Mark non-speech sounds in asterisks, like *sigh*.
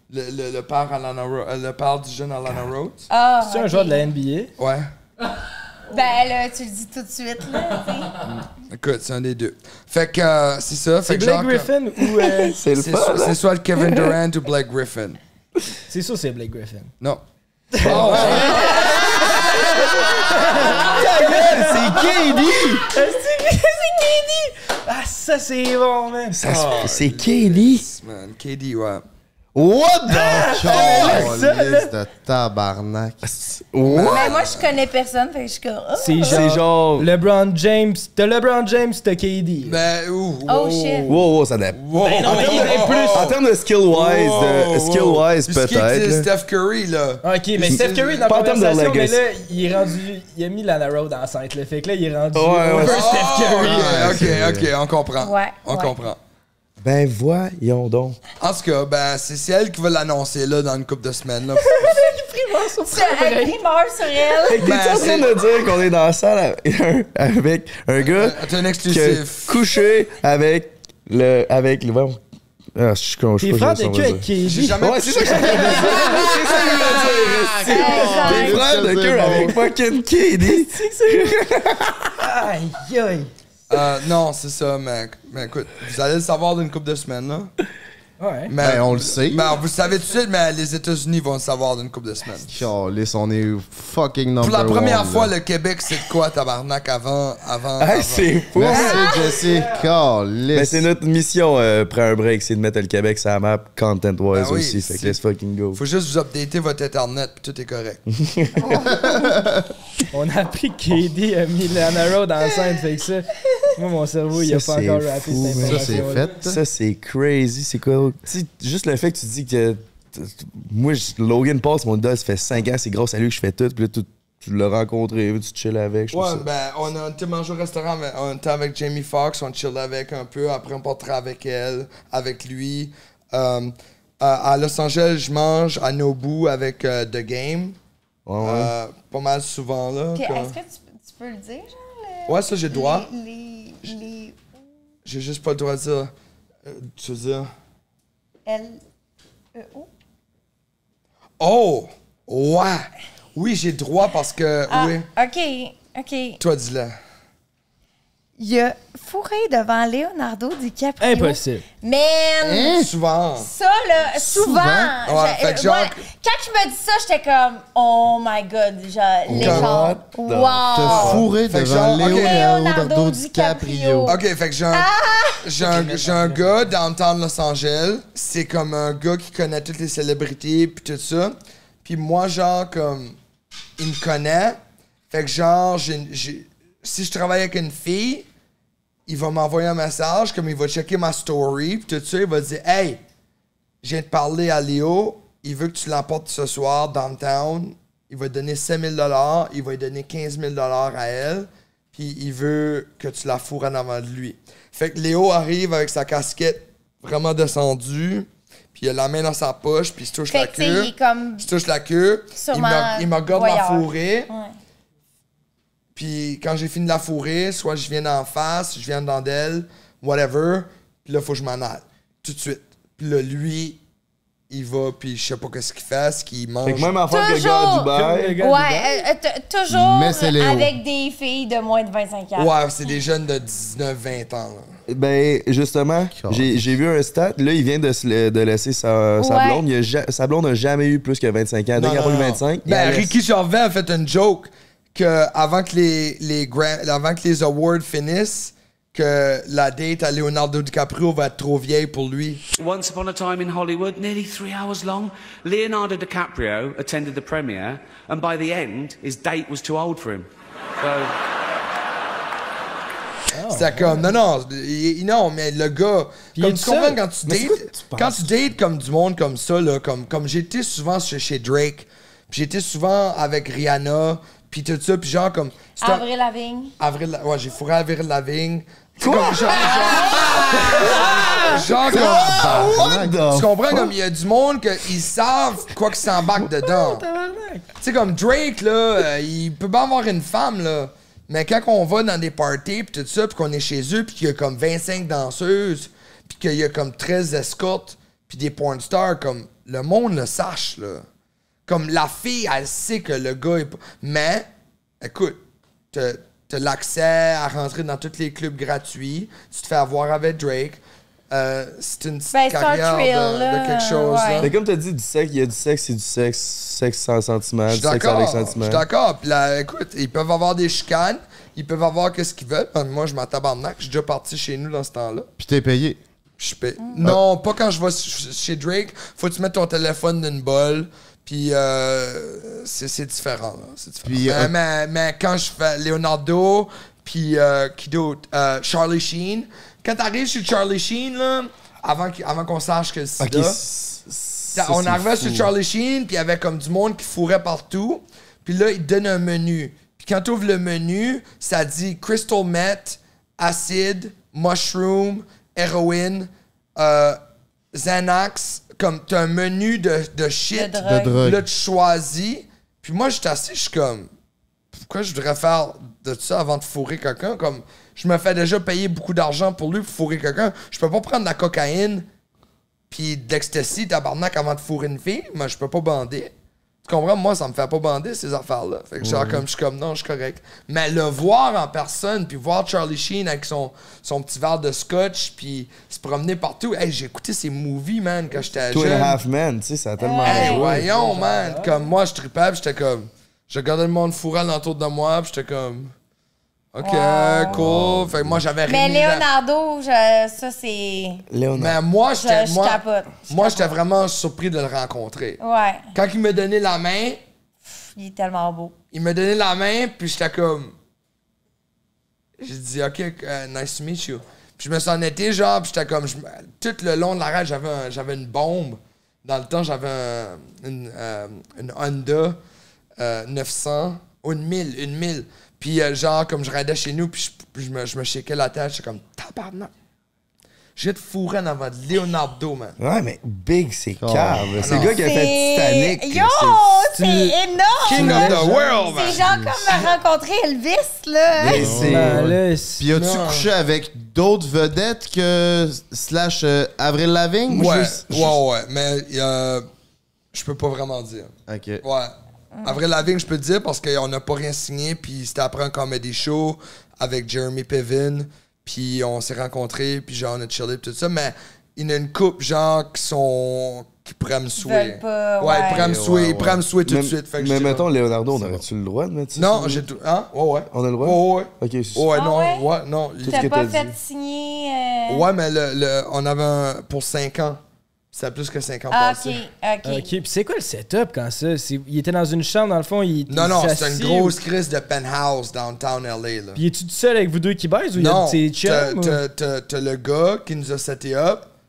Le, le, le père à Lana Ro- euh, le père du jeune Alana Rhodes. Ah, C'est un joueur de la NBA. Ouais. Ben là, tu le dis tout de suite, là, tu sais. *laughs* Écoute, c'est un des deux. Fait que euh, c'est ça. C'est fait que Blake genre, Griffin ou, euh, *laughs* C'est le c'est fun, soit- hein? C'est soit le Kevin *laughs* Durant ou Blake Griffin. C'est sûr, c'est Blake Griffin. *laughs* Non. Ta gueule, c'est KD! C'est KD! Ah, ça, c'est bon, man! Ça se- Ah, C'est Kelly. Man, KD, ouais. What the Ah, fuck? ça, là. Calice de tabarnak. Mais Ben, moi, je connais personne, fait que je suis comme. oh. C'est genre, LeBron James. T'as LeBron James, t'as KD. Ben, ouh. Oh, shit. Wow, wow, ça dépend. Ben non, en, mais termes il est de, plus- en termes de skill-wise, Wow, euh, de- skill-wise wow. Puis ce qui peut-être. existe, là. Steph Curry, là. Ok, mais Steph Curry dans la Pas en termes de conversation, mais legacy. là, il est rendu. Il a mis Lana Road enceinte, le fait que là, il est rendu. Ouais, ouais. over Oh, Steph Curry. ouais, ok, ok, on comprend. Ouais, On ouais. comprend. Ben voyons donc. En tout cas, ben, c'est c'est elle qui va l'annoncer, là, dans une couple de semaines, *laughs* là. C'est un primeur sur *laughs* Fait que elle. Ben, t'es-tu en train de dire qu'on est dans la salle avec un, avec un gars Euh, T'es un qui a exclusif. couché avec le. avec le. voyons. Ah, je suis con, je sais Tes pas frères, si je t'es vais que dire. avec KD. J'ai jamais Ouais, c'est ça que j'étais en train de dire. *laughs* C'est ça que je voulais dire, Ah, esti. Tes exact. frères de C'est cœur bon. avec fucking *laughs* KD. Aïe, aïe. Euh, non, c'est ça, mais, mais écoute, vous allez le savoir d'une couple de semaines, là. Ouais. Ben, on le sait. Mais vous le savez tout de suite, mais les États-Unis vont le savoir d'une couple de semaines. Calice, on est fucking number Pour la première one, fois, là. le Québec, c'est de quoi, tabarnak, avant. avant, avant. Hey, Ah, c'est fou. Merci, Jesse. Ben, Calice. Mais Ben, c'est notre mission, euh, après un break, c'est de mettre le Québec sur la map, content-wise Ben oui, aussi. Fait que c'est- let's fucking go. Faut juste vous updater votre Internet, puis tout est correct. On a appris que KD a mis Lana Road enceinte, fait que ça. Moi, mon cerveau, il a Ça, pas c'est encore rappé fou, cette man. information. Ça, c'est crazy. C'est quoi? Tu sais, juste le fait que tu dis que. t- t- Moi, je- Logan Paul, c'est mon dos, ça fait 5 ans, c'est grâce à lui que je fais tout. Puis là, tu, tu l'as rencontré, tu chill avec. Je trouve Ouais, ça- ben, on a été manger au restaurant, mais on était avec Jamie Foxx, on chillait avec un peu, après on portera avec elle, avec lui. Euh, à, à Los Angeles, je mange à Nobu avec euh, The Game. Ouais, ouais. Euh, pas mal souvent, là. Ok, comme- Est-ce que tu, tu peux le dire, genre? le- Ouais, ça, j'ai le droit. Les. les, les- J'ai juste pas le droit de dire. euh, tu veux dire. L. E. O. Oh! Ouais! Oui, j'ai le droit parce que. Ah, Oui. ok, ok. Toi, dis-le. Il a fourré devant Leonardo DiCaprio. Impossible. Man! Hein? Souvent. Ça, là, souvent. Hein? Souvent? Ouais, j'ai- fait que genre- voilà. quand il me dit ça, j'étais comme, oh my god, genre, les gens. What Wow! the fuck? Te fourrer Ah. Fait que devant genre, ok. Leonardo DiCaprio. Ok, fait que j'ai un, j'ai un, j'ai un gars downtown Los Angeles. C'est comme un gars qui connaît toutes les célébrités puis tout ça. Puis moi, genre, comme, il me connaît. Fait que genre, j'ai, une- j'ai- si je travaille avec une fille, il va m'envoyer un message, comme il va checker ma story puis tout ça. Il va dire, hey, je viens de parler à Léo. Il veut que tu l'emportes ce soir downtown. Il va te donner 5000 dollars. Il va lui donner 15 000 dollars à elle. Puis il veut que tu la fourres en avant de lui. Fait que Léo arrive avec sa casquette vraiment descendue. Puis il a la main dans sa poche. Puis il se touche Fait la que, tu sais, il queue. est comme. Il se touche la queue. Il Sûrement me, il me regarde la voyeur. fourrée. Ouais. Puis quand j'ai fini de la fourrer, soit je viens d'en face, je viens d'en d'elle, whatever. Puis là, faut que je m'en aille. Tout de suite. Puis là, lui, il va, puis je sais pas qu'est-ce qu'il fait, ce qu'il mange. Fait que même affaire que le gars à Toujours. Dubaï. Ouais, euh, euh, t- Mais c'est Léo. toujours avec des filles de moins de 25 ans. Ouais, c'est des jeunes de 19-20 ans. là. Ben, justement, j'ai j'ai vu un stat. Là, il vient de, se le- de laisser sa, sa Ouais. blonde. Il a ja- sa blonde n'a jamais eu plus que 25 ans. Dès Non, qu'il a non, pas eu non. 25, il la Ben, laisse. Ricky Gervais a fait une joke que avant que les, les, gra- avant que les awards finissent, que la date à Leonardo DiCaprio va être trop vieille pour lui. Once upon a time in Hollywood, nearly three hours long, Leonardo DiCaprio attended the premiere, and by the end, his date was too old for him. So, C'était comme, non, non, il- il- non, mais le gars, Oh, il comme est tu tout seul. comprends quand tu Mais c'est quoi que dates, tu penses? quand tu dates comme du monde comme ça, là, comme, comme j'étais souvent chez, chez Drake, puis j'étais souvent avec Rihanna, puis tout ça, puis genre comme. c'est un- Avril Lavigne. Avril La- ouais, j'ai fourré Avril Lavigne. C'est comme genre, genre, comme- Ah, what the tu comprends fuck? comme il y a du monde qu'ils savent quoi qu'ils s'embarquent dedans. Tu sais, comme Drake, là, euh, il peut pas avoir une femme, là. Mais quand on va dans des parties, puis tout ça, puis qu'on est chez eux, puis qu'il y a comme 25 danseuses, puis qu'il y a comme 13 escortes, puis des porn stars, comme le monde le sache, là. Comme la fille, elle sait que le gars est pas. Mais, écoute, t'as t'as l'accès à rentrer dans tous les clubs gratuits. Tu te fais avoir avec Drake. Euh, c'est une petite Ben, c'est un carrière thrill, de, de là, quelque chose. là. Mais comme t'as dit, du sexe, il y a du sexe, c'est du sexe. Sexe sans sentiment, Je du sexe suis avec d'accord. Je sentiment. suis d'accord. Puis là, écoute, ils peuvent avoir des chicanes, ils peuvent avoir que ce qu'ils veulent. Ben, Moi, je m'en tabarnak. Je suis déjà parti chez nous dans ce temps-là. Puis t'es payé. Je paye. Non, pas quand je vais ch- chez Drake. Faut que tu mettes ton téléphone d'une bolle. Puis euh, c'est c'est différent. là. C'est différent. Puis, mais, euh, mais- mais quand je fais Leonardo, puis euh, qui d'autre Euh, Charlie Sheen. Quand t'arrives chez Charlie Sheen, là, avant, qu'il- avant qu'on sache que le sida, Ok, c- ça, on c'est arrivait fou. sur Charlie Sheen, puis il y avait comme du monde qui fourrait partout. Puis là, il donne un menu. Puis quand tu ouvres le menu, ça dit crystal meth, acide, mushroom, héroïne, euh, Xanax. Comme t'as un menu de, de shit. De drogue. De drogue. Là, tu choisis. Puis moi, j'étais assis, je suis comme, pourquoi je voudrais faire de ça avant de fourrer quelqu'un? Comme, je me fais déjà payer beaucoup d'argent pour lui pour fourrer quelqu'un. Je peux pas prendre de la cocaïne puis de l'ecstasy, tabarnak, avant de fourrer une fille, mais je peux pas bander. Tu comprends? Moi, ça me fait pas bander, ces affaires-là. Fait que genre, Ouais. comme, je suis comme, non, je suis correct. Mais le voir en personne, puis voir Charlie Sheen avec son, son petit verre de scotch, puis se promener partout. Hey, j'ai écouté ces movies, man, quand j'étais Two jeune. and a half men, tu sais, ça a tellement. Hey, joué. voyons, man. Comme moi, je tripais, puis j'étais comme. Je regardais le monde fourré alentour de moi, puis j'étais comme. Ok, Wow. cool. Fait que moi, j'avais Mais Rémi Lan- Leonardo, je- ça, c'est. Mais moi, Je- j'étais. je Moi, capote, moi j'étais vraiment surpris de le rencontrer. Ouais, Quand il me donnait la main, il est tellement beau. il me donnait la main, puis j'étais comme. J'ai dit, OK, euh, nice to meet you. Puis je me suis en été, genre, puis j'étais comme. je me- tout le long de la ride, j'avais un- j'avais une bombe. Dans le temps, j'avais un- une, euh, une Honda euh, 900, ou une 1000, une 1000. Puis, euh, genre, comme je raidais chez nous, puis je, puis je me, je me shakeais la tête, j'étais comme, tabarnak. Je vais te fourrer dans votre Leonardo, man. Ouais, mais Big, c'est cave. C'est Ah non. le gars qui a fait Titanic. Yo, c'est c'est- énorme! King là. of the world, C'est man. genre comme rencontrer Elvis, là! Ah, Puis as-tu couché avec d'autres vedettes que slash euh, Avril Lavigne? ou Ouais, juste- ouais, juste- ouais, mais euh, je peux pas vraiment dire. Ok. Ouais. Avril Lavigne, je peux te dire parce qu'on n'a pas rien signé, puis c'était après un comedy show avec Jeremy Piven, puis on s'est rencontrés, puis genre on a chillé, puis tout ça, mais il y en a une coupe, genre, qui sont. qui pourraient me Ils souer. veulent pas, ouais, ils ouais. pourraient me souer, ils pourraient me souer tout de Mais- suite. Fait que Mais je- oh, mettons, Leonardo, on aurait-tu le droit de mettre ça? Non, sur- j'ai Oh. tout. Hein? Ouais, ouais. On a le droit? Ouais, Ok, c'est Ouais, Ah non, ouais? ouais, non. Tout T'as pas fait signer. euh, Ouais, mais le, le- on avait un pour 5 ans. C'était plus que 5 ans Ah, passés. ok, ok. Ok, puis c'est quoi le setup quand ça? C'est- Il était dans une chambre, dans le fond, il Non, non, il c'est une s'assit grosse ou- crise de penthouse downtown LA. Là. Puis es-tu tout seul avec vous deux qui baisent ou il y a Non, des t'as- chums? ou- t'as- t'as t'as le gars qui nous a seté up.